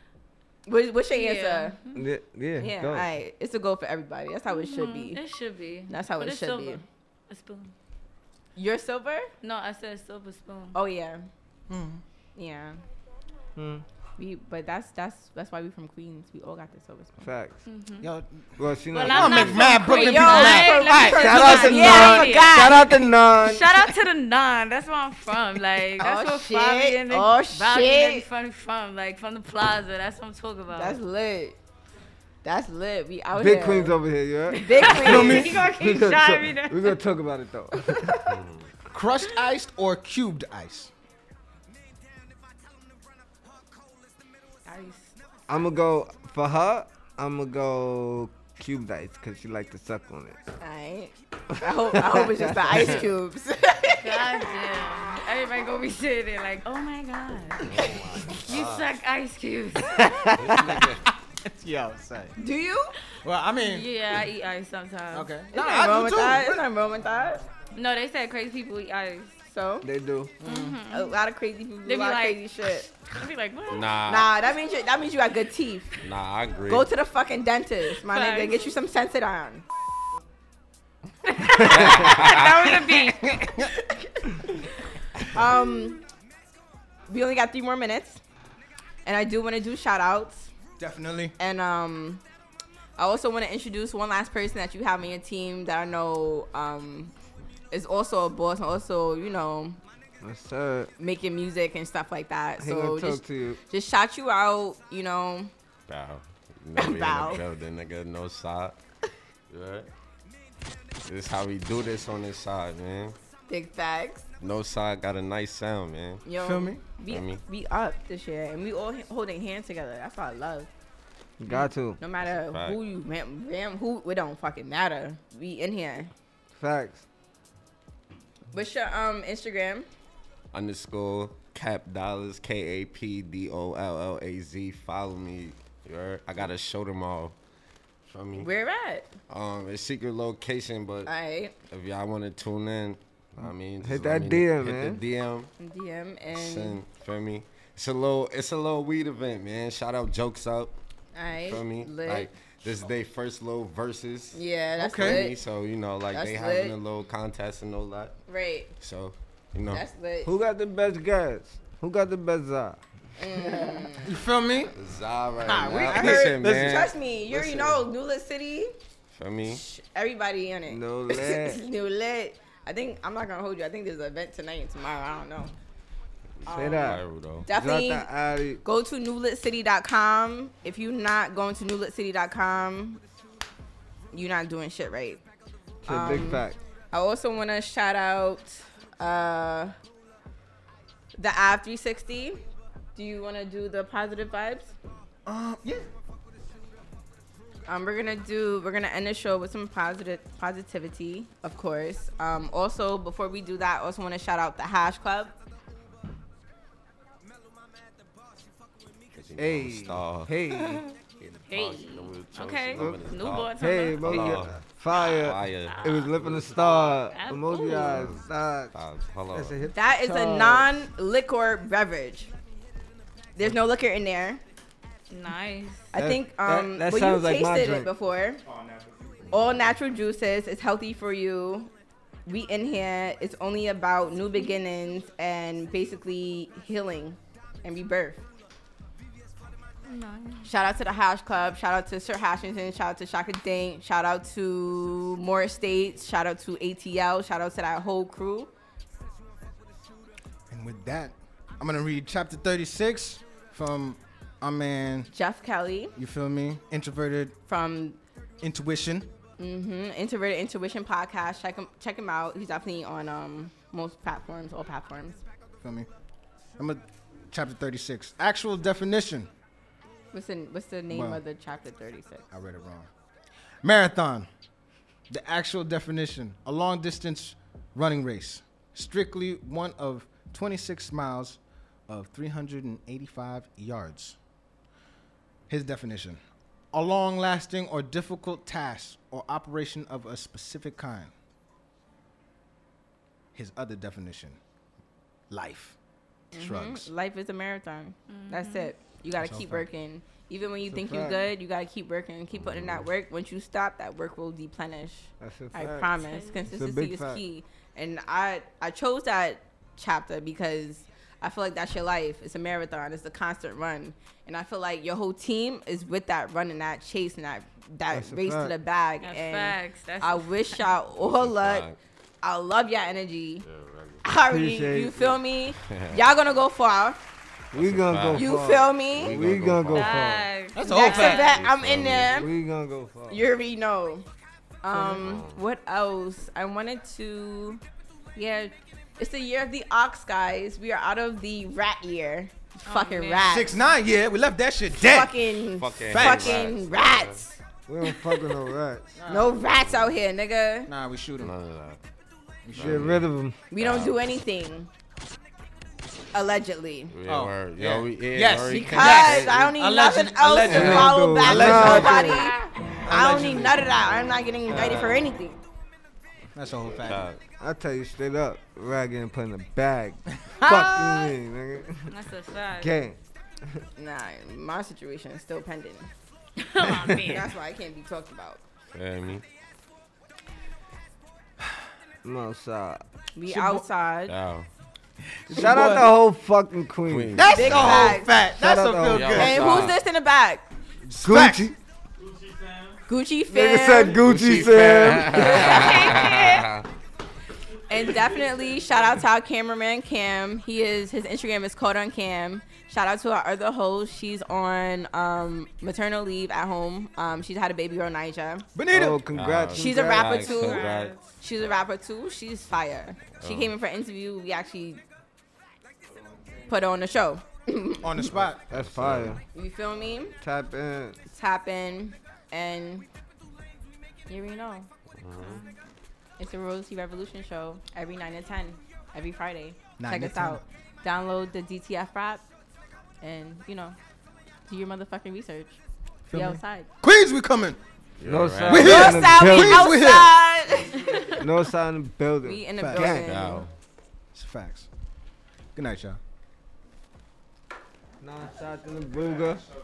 What, what's your Um, Yeah. answer? Yeah, yeah, Yeah, go. all right. It's a goal for everybody. That's how it should be. Mm, Mm-hmm. It should be. That's how But it it's should silver. be. A spoon. You're silver? No, I said silver spoon. Oh yeah. Hmm. Yeah. We, but that's that's that's why we from Queens. We all got the silver spoon. Facts. Yo, Well, she Mm-hmm. Well, not. I'm make not mad from Brooklyn Queens. people Hey, mad. let me All right, tell shout you out to something. None. Yeah, I forgot. Shout out to None. Shout out to the non. That's where I'm from. Like that's Oh, where shit. Fabian and Oh, Fabian shit. from from like from the plaza. That's what I'm talking about. That's lit. That's lit. We out Big here. Queen's over here, you heard? Big He Queens. gonna We're keep gonna, shouting talk, me we that. gonna talk about it though. Crushed ice or cubed ice? I'm gonna go for her. I'm gonna go cube dice because she like to suck on it. all right. I hope I hope it's just the ice cubes. God damn. Everybody gonna be sitting there like, oh my god, you suck ice cubes. Yo, say. Do you? Well, I mean, yeah, I eat ice sometimes. okay. Nah, Nah, nothing wrong I do with too. that. There's nothing wrong with that. No, they said crazy people eat ice. So They do. a lot of crazy people, Mm-hmm. They do a be lot like- of crazy shit. I'd be like, what? Nah, nah, Nah, that means you, that means you got good teeth. I agree. Go to the fucking dentist, my nigga. Facts. Get you some Sensodyne. that was a beat. Um, we only got three more minutes, and I do want to do shout outs. Definitely. And um, I also want to introduce one last person that you have on your team that I know um, is also a boss and also, you know, What's up? making music and stuff like that. He so gonna talk just, to you. just shout you out, you know. Bow. You know we Bow. in the building, nigga. No side. Yeah. This is how we do this on this side, man. Big facts. No side got a nice sound, man. Yo, Feel me? We, Feel me? we up this year, and we all h- holding hands together. That's what I love. Got to. No matter fact. who you, man, man, who it don't fucking matter. We in here. Facts. What's your um Instagram? Underscore cap dollars K A P D O L L A Z. Follow me. You heard? I gotta show them all. Feel me? Where at? Um, it's secret location, but All right, if y'all wanna tune in, I mean, just Hit let that me know. DM, Hit the DM. DM and Send, feel me? It's a little, it's a little weed event, man. Shout out jokes up. all right. Feel me? Lit. Like this is their first little verses. yeah, that's feel Okay. me? lit. So you know, like That's they having lit. a little contest and all that. Right, So you know, that's lit. Who got the best guys? Who got the best za? mm. You feel me? it's all right. Ah. Nah, we- now. I heard- listen, listen, man. Trust me, you already Listen. know Newlet City. Feel me? Shh, Everybody in it. No lag. Newlet. I think I'm not gonna hold you. I think there's an event tonight and tomorrow. I don't know. Um, Say that. Viral though. Definitely. Drop the alley. go to newlitcity.com. If you're not going to newlitcity.com, you're not doing shit right. Um, It's a big fact. I also want to shout out uh, the Av 360. Do you want to do the positive vibes? Um, yeah. Um, we're gonna do. We're gonna end the show with some positive positivity, of course. Um, also, before we do that, I also want to shout out the Hash Club. Hey. Star. Hey. Hey. Okay. New boy. Hey, talking Mo, Hello. yeah. fire. Fire. It was lip in the star. Emoji Ooh. eyes. Socks. Vibes. Hello. That's a hip That is a charge. non-liquor beverage. There's no liquor in there. about- Nice. I That- think that- um that well, you sounds like my tasted it drink. before. All natural juices. It's healthy for you. We in here. It's only about new beginnings and basically healing and rebirth. "Mm, Shout out to the Hash Club. Shout out to Sir Hashington. Shout out to Shaka Dink. Shout out to Morris States. Shout out to ATL. Shout out to that whole crew. With that, I'm gonna read chapter 36 from our man Jeff Kelly. You feel me? Introverted from Intuition. hmm Introverted Intuition podcast. Check him check him out. He's definitely on um most platforms, all platforms. Feel me? I'm a chapter 36. Actual definition. What's the what's the name Wow. of the chapter thirty six? I read it wrong. Marathon. The actual definition a long distance running race. Strictly one of 26 miles of 385 yards. His definition a long lasting or difficult task or operation of a specific kind. His other definition life. Mm-hmm. Mm-hmm. Shrugs. Life is a marathon. That's Mhm. it. You gotta That's a keep fact. working. Even when you It's a think you're fact. Mm-hmm. good, you gotta keep working. Keep putting in that work. Once you stop, that work will deplenish. That's a I fact. promise. It's a big Consistency is fact. key. And I I chose that chapter because I feel like that's your life. It's a marathon. It's a constant run. And I feel like your whole team is with that run and that chase and that that That's a race to fact. the bag. That's and facts. That's I a wish fact. y'all all That's a luck. fact. I love your energy. right. I already, Appreciate you it. feel me? Y'all gonna go far. We gonna go. You far. feel me? We gonna go far. Facts. That's Back to back, I'm in there. We gonna go far. You already know. Um, what else? I wanted to, yeah, it's the year of the ox, guys. We are out of the rat year. fucking man. rats. Six nine, yeah, we left that shit dead. Fucking, Fucking fucking, fucking rats. rats. We don't fuck with no rats. No rats out here, nigga. Nah, we shoot him. Get rid of them. We don't do anything. Allegedly. Yeah, Oh, word. yeah. Yo, we, yeah, Yes, already because- Guys, connected. I don't need Alleged- nothing else allegedly. to follow back Allegedly. to nobody. I don't need none of that. I'm not getting indicted for anything. That's a whole fact. I tell you straight up, rat getting put in a bag. fuck you, mean, nigga. That's a fact. Gang. Nah, my situation is still pending. oh, man. That's why I can't be talked about. Yeah, I mean, I'm outside. We outside. yo. Shout out the whole fucking queen. Queen. That's Big the whole facts. fact. That's a Shout out feel to good. all y'all. And who's this in the back? Facts. Gucci. Gucci fam. Nigga said Gucci, fam. and definitely shout out to our cameraman Cam. He is his Instagram is code on Cam. Shout out to our other host. She's on um, maternal leave at home. Um, she's had a baby girl, Nija. Benita. Oh, congrats. She's a congrats. Oh. rapper Congrats, too. congrats. She's a rapper too. She's fire. She came in for an interview. We actually put her on the show. on the spot. That's fire. You feel me? Tap in. Tap in and you already know. Uh-huh. It's the Royalty Revolution show every 9 to 10, every Friday. 9 Check to us 10. out. Download the DTF app and, you know, do your motherfucking research. Feel Be me? outside. Queens, we coming. No right. sign. We here. in the Outside, we building. Please, we here. outside. No sign in the building. we in the Fact. building. Yo. It's facts. Good night, y'all. Non-shot in the booger.